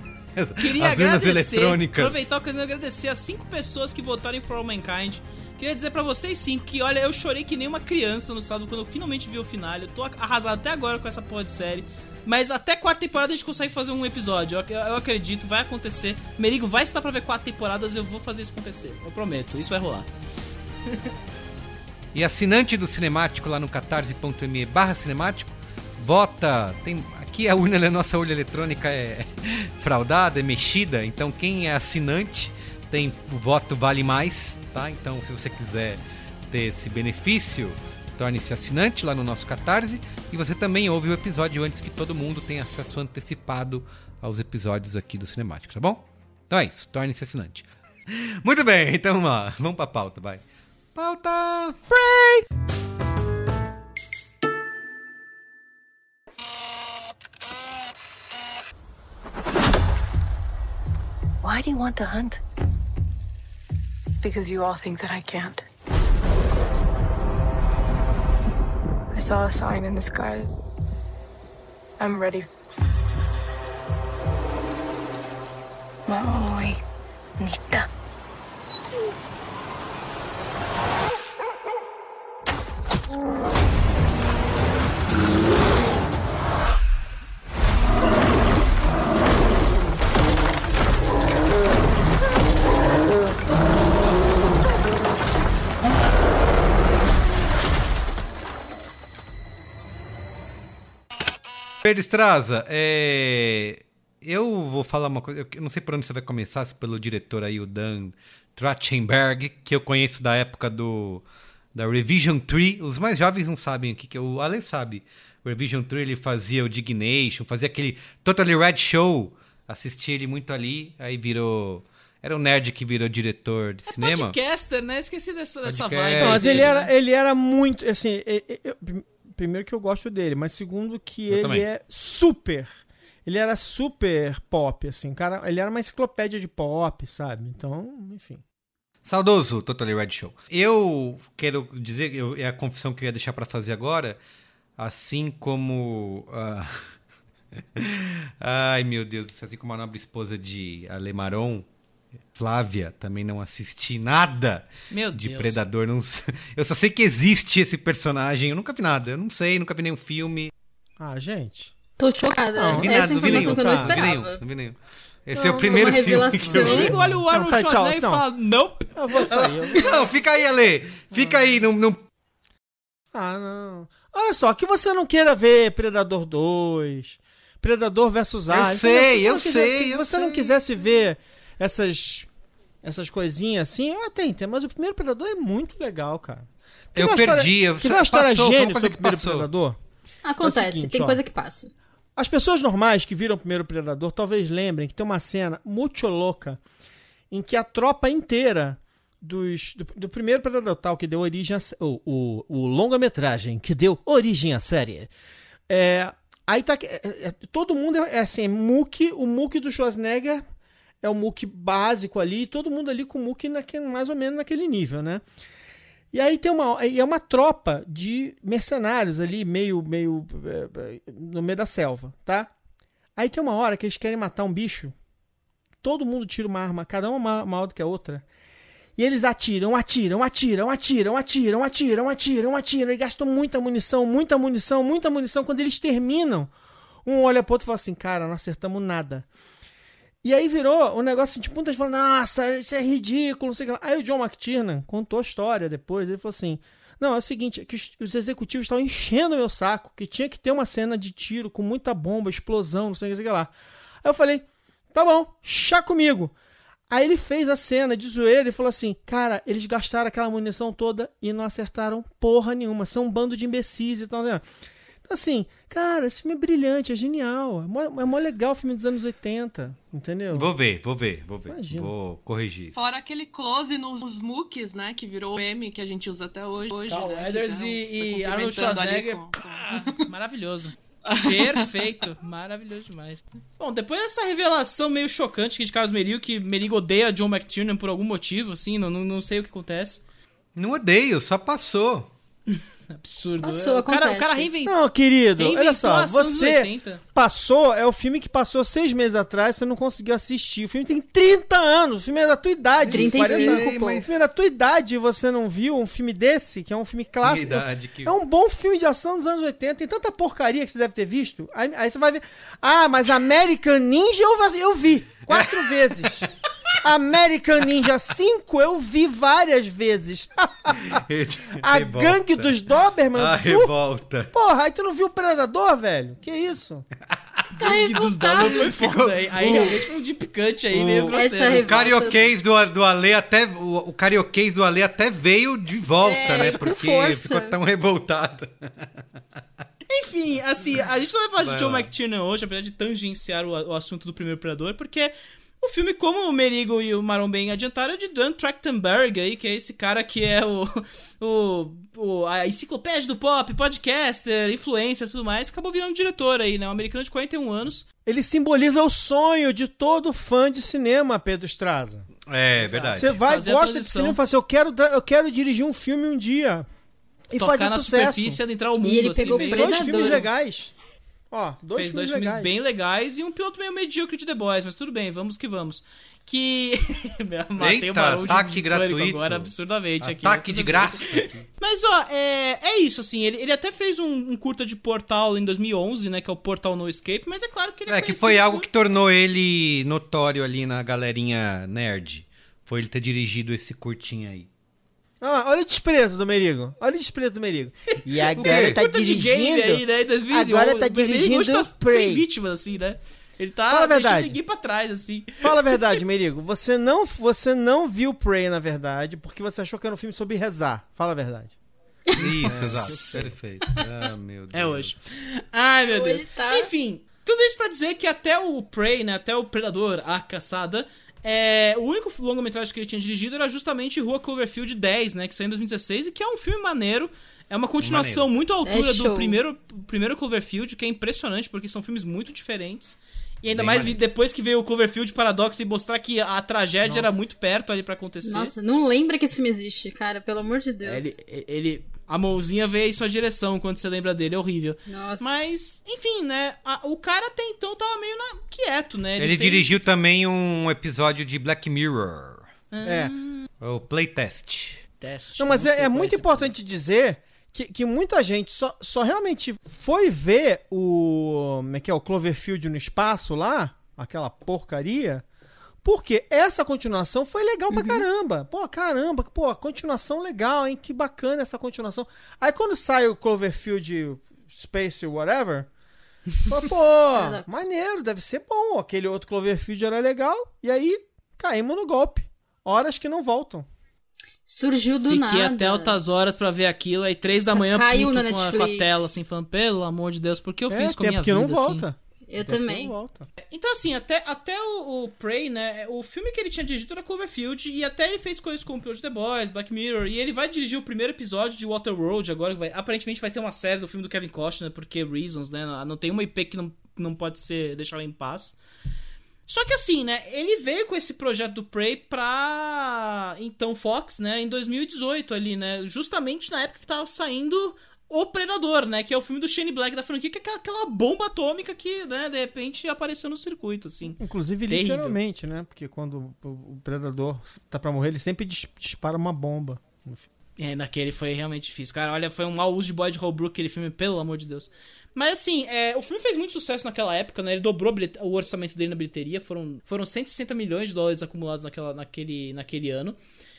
Queria As agradecer, eletrônicas. aproveitar a ocasião e agradecer as cinco pessoas que votaram em For All Mankind. Queria dizer pra vocês cinco que, olha, eu chorei que nem uma criança no sábado quando eu finalmente vi o final. Eu tô arrasado até agora com essa porra de série. Mas até quarta temporada a gente consegue fazer um episódio. Eu, eu acredito, vai acontecer. Merigo vai estar pra ver quatro temporadas, eu vou fazer isso acontecer. Eu prometo, isso vai rolar. E assinante do Cinemático lá no catarse.me barra cinemático, vota. Tem, aqui a urna, a nossa urna eletrônica é fraudada, é mexida, então quem é assinante tem o voto vale mais, tá? Então se você quiser ter esse benefício, torne-se assinante lá no nosso Catarse e você também ouve o episódio antes que todo mundo tenha acesso antecipado aos episódios aqui do Cinemático, tá bom? Então é isso, torne-se assinante. Muito bem, então ó, vamos pra pauta, vai. Pauta! Why do you want to hunt? Because you all think that I can't. I saw a sign in the sky. I'm ready. My Maui, Nita. Pedro Estraza, é... eu vou falar uma coisa. Eu não sei por onde você vai começar, se pelo diretor aí, o Dan Trachtenberg, que eu conheço da época do da Revision 3. Os mais jovens não sabem aqui, que o Ale sabe. O Revision 3 ele fazia o Dignation, fazia aquele Totally Red Show. Assisti ele muito ali, aí virou. Era um nerd que virou diretor de cinema. Podcaster, né? Esqueci dessa, dessa vibe. Não, mas ele era, né? ele era muito, assim, eu- prim- primeiro que eu gosto dele, mas segundo que Eu ele também. é super, ele era super pop, assim, cara, ele era uma enciclopédia de pop, sabe? Então, enfim. Saudoso Totally Red Show. Eu quero dizer, eu- é a confissão que eu ia deixar pra fazer agora, assim como. ah, Ai, meu Deus, assim como a nobre esposa de Alemaron, Flávia, também não assisti nada Meu de Deus. Predador. Não... Eu só sei que existe esse personagem, eu nunca vi nada, eu não sei, nunca vi nenhum filme. Ah, gente. Tô chocada. Não, Não vi Essa nada, não vi nenhum. informação que eu não tá, Não vi nenhum, esperava. não vi nenhum. Esse Não, é o primeiro filme que eu revelação. vi. Olha o Arnold Não, tá, Schwarzenegger e não. fala, nope. Eu vou sair. eu- Não, fica aí, Ale. Fica aí, não, não Ah, não. Olha só, que você não queira ver Predador 2, Predador versus Alien. sei, eu não quiser- sei, que eu você não sei. quisesse ver essas essas coisinhas assim, eu até entendo, mas o primeiro Predador é muito legal, cara. Quer Eu perdi, eu- História, quer ver uma história passou, gênio sobre o que primeiro passou. Predador? Acontece, É seguinte, tem ó. coisa que passa. As pessoas normais que viram o primeiro Predador talvez lembrem que tem uma cena muito louca em que a tropa inteira dos, do, do primeiro Predador, tal, que deu origem a, o, o, o longa-metragem que deu origem à série. É, aí tá. é, é, todo mundo é, é assim, é Mook, o Mook do Schwarzenegger é o Mook básico ali, todo mundo ali com o Mook naquele, mais ou menos naquele nível, né? E aí tem uma, é uma tropa de mercenários ali, meio, meio é, é, no meio da selva, tá? Aí tem uma hora que eles querem matar um bicho. Todo mundo tira uma arma, cada uma ma- maior do que a outra. E eles atiram, atiram, atiram, atiram, atiram, atiram, atiram, atiram. E gastam muita munição, muita munição, muita munição. Quando eles terminam, um olha pro outro e fala assim: Cara, não acertamos nada. E aí virou um negócio tipo, muita gente falando, nossa, isso é ridículo, não sei o que lá. Aí o John McTiernan contou a história depois, ele falou assim, não, é o seguinte, é que os, os executivos estavam enchendo o meu saco, que tinha que ter uma cena de tiro com muita bomba, explosão, não sei o que lá. Aí eu falei, tá bom, chá comigo. Aí ele fez a cena de zoeira e falou assim, cara, eles gastaram aquela munição toda e não acertaram porra nenhuma, são um bando de imbecis e tal, né? Então, assim, cara, esse filme é brilhante, é genial. É mó, é mó legal o filme dos anos 80, entendeu? Vou ver, vou ver, vou ver. Imagina. Vou corrigir isso. Fora aquele close nos, nos mooks, né? Que virou meme que a gente usa até hoje. hoje Carl né, Weathers tá- e, tá e Arnold Schwarzenegger. com- Ah, maravilhoso. Perfeito, maravilhoso demais. Bom, depois dessa revelação meio chocante aqui de Carlos Merigo, que Merigo odeia John McTiernan por algum motivo, assim, não, não, não sei o que acontece. Não odeio, só passou. Absurdo. Passou, o, cara, o cara reinventou. Não, querido, Reinventou olha só, você 80. passou, é o filme que passou seis meses atrás, você não conseguiu assistir. O filme tem 30 anos, o filme é da tua idade. 35, 40 pô. O filme é da tua idade e você não viu um filme desse, que é um filme clássico. Idade que- É um bom filme de ação dos anos 80. Tem tanta porcaria que você deve ter visto. Aí, aí você vai ver. Ah, mas American Ninja eu, eu vi quatro vezes. American Ninja 5 eu vi várias vezes. A Revolta. gangue dos Doberman. A vu- revolta. Porra, aí tu não viu o Predador, velho? Que isso? E dos W foi foda. Aí, aí realmente foi um deep cut aí, meio o- grosseiro. Essa O carioquês do, do Ale até. O, o carioquês do Ale até veio de volta, É, né? Porque ficou tão revoltado. Enfim, assim, a gente não vai falar Vai de John lá. McTiernan hoje, apesar de tangenciar o, o assunto do primeiro Predador, porque o filme, como o Merigo e o Maron bem adiantaram, é de Dan Trachtenberg aí, que é esse cara que é o, o, o- a enciclopédia do pop, podcaster, influencer e tudo mais, acabou virando diretor aí, né? Um americano de 41 anos. Ele simboliza o sonho de todo fã de cinema, Pedro Straza. É, verdade. Você vai, Fazer gosta de cinema e fala assim: eu quero, eu quero dirigir um filme um dia. E tocar fazer na sucesso. superfície e adentrar o mundo, ele assim, pegou Fez dois filmes legais. Ó, dois fez filmes dois legais. filmes bem legais e um piloto meio medíocre de The Boys, mas tudo bem, vamos que vamos. Que. Matei Eita, o barulho de, ataque de gratuito. agora absurdamente aqui. mas Ataque de graça. Mas ó, é, é isso, assim, ele, ele até fez um, um curta de Portal em 2011, né, que é o Portal No Escape, mas é claro que ele é É, que foi algo que tornou ele notório ali na galerinha nerd. Foi ele ter dirigido esse curtinho aí. Ah, olha o desprezo do Merigo. Olha o desprezo do Merigo. E agora tá dirigindo. aí, né, em 2011. Agora tá Ele hoje dirigindo tá sem Prey. vítimas, assim, né? Ele tá Fala a deixando verdade. ninguém pra trás, assim. Fala a verdade, Merigo. Você não, você não viu Prey, na verdade, porque você achou que era um filme sobre rezar. Fala a verdade. Isso, exato. Perfeito. Ah, meu Deus. É hoje. Ai, meu Hoje Deus. tá. Enfim, tudo isso pra dizer que até o Prey, né, até o Predador, a caçada, é, o único longa-metragem que ele tinha dirigido era justamente Rua Cloverfield 10, né, que saiu em 2016 e que é um filme maneiro. É uma continuação muito à altura É do primeiro, primeiro Cloverfield, que é impressionante, porque são filmes muito diferentes. E ainda Bem mais maneiro. depois que veio o Cloverfield Paradox e mostrar que a tragédia era muito perto ali pra acontecer. Nossa, não lembra que esse filme existe, cara, pelo amor de Deus. Ele, ele- a mãozinha veio em sua direção quando você lembra dele, é horrível. Nossa. Mas, enfim, né? a- o cara até então tava meio na- quieto, né? Ele, fez- dirigiu também um episódio de Black Mirror. É. O Playtest. Teste, Não, mas sei é, é muito importante dizer que, que muita gente só, só realmente foi ver o. Como é que é? O Cloverfield no espaço lá, aquela porcaria. Porque essa continuação foi legal pra caramba. Pô, caramba, pô, continuação legal, hein? Que bacana essa continuação. Aí quando sai o Cloverfield Space whatever, pô, pô maneiro, deve ser bom. Aquele outro Cloverfield era legal. E aí caímos no golpe. Horas que não voltam. Surgiu do Fiquei nada. até altas horas pra ver aquilo, aí três da manhã Caiu puto na com, a, com a tela, assim, falando, pelo amor de Deus, por que eu é, fiz com a minha porque vida, não assim? Eu que também. não. Então, assim, até, até o, o Prey, né? O filme que ele tinha dirigido era Cloverfield, e até ele fez coisas como Piloto The Boys, Black Mirror, e ele vai dirigir o primeiro episódio de Waterworld agora, que vai, aparentemente vai ter uma série do filme do Kevin Costner, porque Reasons, né? Não tem uma IP que não, não pode ser deixada em paz. Só que assim, né, ele veio com esse projeto do Prey pra então Fox, né, em 2018 ali, né, justamente na época que tava saindo O Predador, né, que é o filme do Shane Black da franquia, que é aquela- bomba atômica que, né, de repente apareceu no circuito, assim. Inclusive, Terrível. literalmente, né? Porque quando o predador tá pra morrer, ele sempre dis- dispara uma bomba. É, naquele foi realmente difícil. Cara, olha, foi um mau uso de Boyd Holbrook aquele filme, pelo amor de Deus. Mas assim, é, o filme fez muito sucesso naquela época, né? Ele dobrou o orçamento dele na bilheteria. Foram, foram 160 milhões de dólares acumulados naquela, naquele, naquele ano.